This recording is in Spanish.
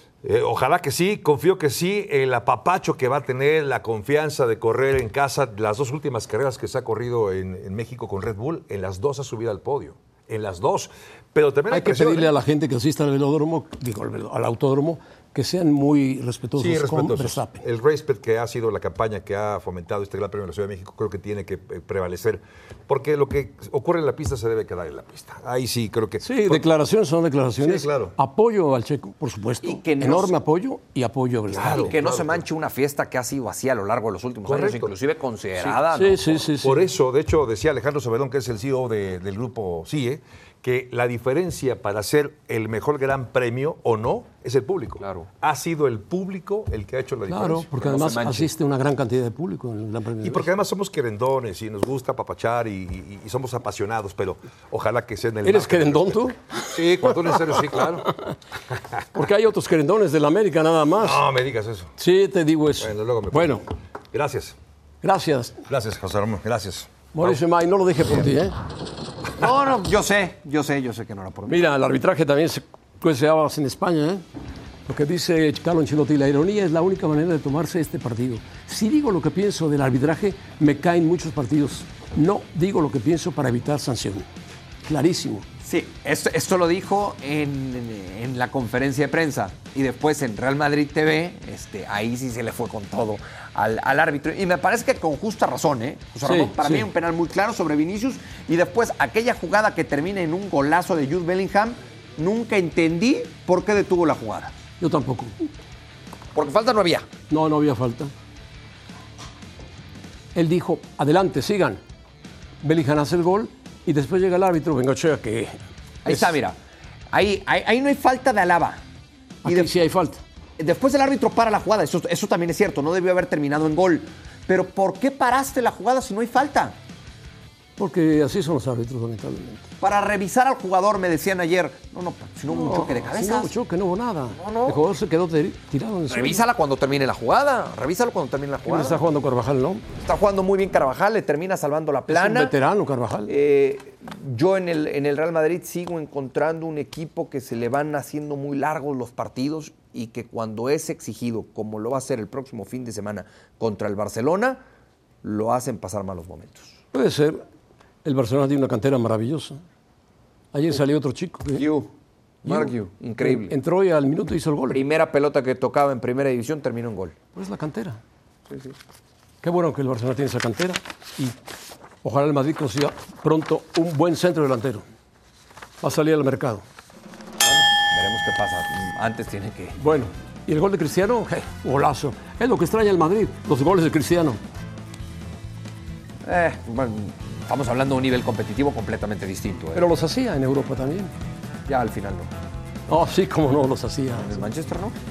Eh, ojalá que sí, confío que sí. El apapacho que va a tener, la confianza de correr en casa, las dos últimas carreras que se ha corrido en, en México con Red Bull, en las dos ha subido al podio. En las dos. Pero también Hay que presión, pedirle ¿eh? a la gente que asista al velódromo, digo, al, velo- al autódromo, que sean muy respetuosos, Sí, con respetuosos. Verstappen. El respect que ha sido la campaña que ha fomentado este Gran Premio de la Ciudad de México creo que tiene que eh, prevalecer, porque lo que ocurre en la pista se debe quedar en la pista. Ahí sí, creo que... Sí, declaraciones son declaraciones. Sí, claro. Apoyo al Checo, por supuesto. que no Enorme se- apoyo y apoyo a Verstappen. y que no se manche una fiesta que ha sido así a lo largo de los últimos años, Correcto. inclusive considerada. ¿no? Sí, sí, sí. sí. Por eso, de hecho, decía Alejandro Sabedón, que es el CEO de- del grupo CIE, que la diferencia para ser el mejor gran premio o no es el público. Claro. Ha sido el público el que ha hecho la diferencia. Claro, porque Que no se además manche. asiste una gran cantidad de público en el Gran Premio. Y de porque además somos querendones y nos gusta papachar y, y- y somos apasionados, pero ojalá que sea en el... México. ¿Eres margen del querendón tú? Sí, cuando es necesario, sí, claro. Porque hay otros querendones de la América nada más. No me digas eso. Sí, te digo eso. Ah. Bueno, luego me- Bueno, Gracias. gracias. Gracias, José Ramón. Gracias. Mauricio May, no lo deje por ti, ¿eh? No, no, yo sé, yo sé, yo sé que no era por mí. Mira, el arbitraje también se cuece habas en España, ¿eh? Lo que dice Carlos Ancelotti, la ironía es la única manera de tomarse este partido. Si digo lo que pienso del arbitraje, me caen muchos partidos. No digo lo que pienso para evitar sanción. Clarísimo. Sí, esto, esto lo dijo en, en- en la conferencia de prensa y después en Real Madrid TV, este, ahí sí se le fue con todo al, al árbitro. Y me parece que con justa razón, ¿eh? José Sí, Ramón, para sí. mí un penal muy claro sobre Vinicius y después aquella jugada que termina en un golazo de Jude Bellingham, nunca entendí por qué detuvo la jugada. Yo tampoco. Porque falta no había. No, no había falta. Él dijo, adelante, sigan. Bellingham hace el gol y después llega el árbitro, Bengochea, que... Ahí está, mira. Ahí, ahí, ahí no hay falta de alaba. Aquí sí hay falta. Después el árbitro para la jugada, eso, eso también es cierto, no debió haber terminado en gol. Pero ¿por qué paraste la jugada si no hay falta? Porque así son los árbitros, lamentablemente. Para revisar al jugador, me decían ayer, no, no, si no hubo un choque de No, cabezas. si no hubo choque, no hubo nada. No, no. El jugador se quedó te- tirado en el suelo. Revísala cuando termine la jugada, revísalo cuando termine la ¿Quién jugada. está jugando Carvajal, no? Está jugando muy bien Carvajal, le termina salvando la Es un plana. veterano Carvajal. Eh, yo en el, en el Real Madrid sigo encontrando un equipo que se le van haciendo muy largos los partidos y que cuando es exigido, como lo va a ser el próximo fin de semana contra el Barcelona, lo hacen pasar malos momentos. Puede ser. El Barcelona tiene una cantera maravillosa. Ayer salió otro chico. que- Yu, Mark Yu. Yu, increíble. Entró y al minuto hizo el gol. Primera pelota que tocaba en primera división terminó en gol. Pues la cantera. Qué bueno que el Barcelona tiene esa cantera y ojalá el Madrid consiga pronto un buen centro delantero. Va a salir al mercado. Veremos qué pasa. Antes tiene que. Bueno, ¿y el gol de Cristiano? Je, golazo. Es lo que extraña el Madrid, los goles de Cristiano. Eh, bueno, estamos hablando de un nivel competitivo completamente distinto. ¿eh? Pero los hacía en Europa también. ya al final no. Oh, sí, como no los hacía. En el Manchester no.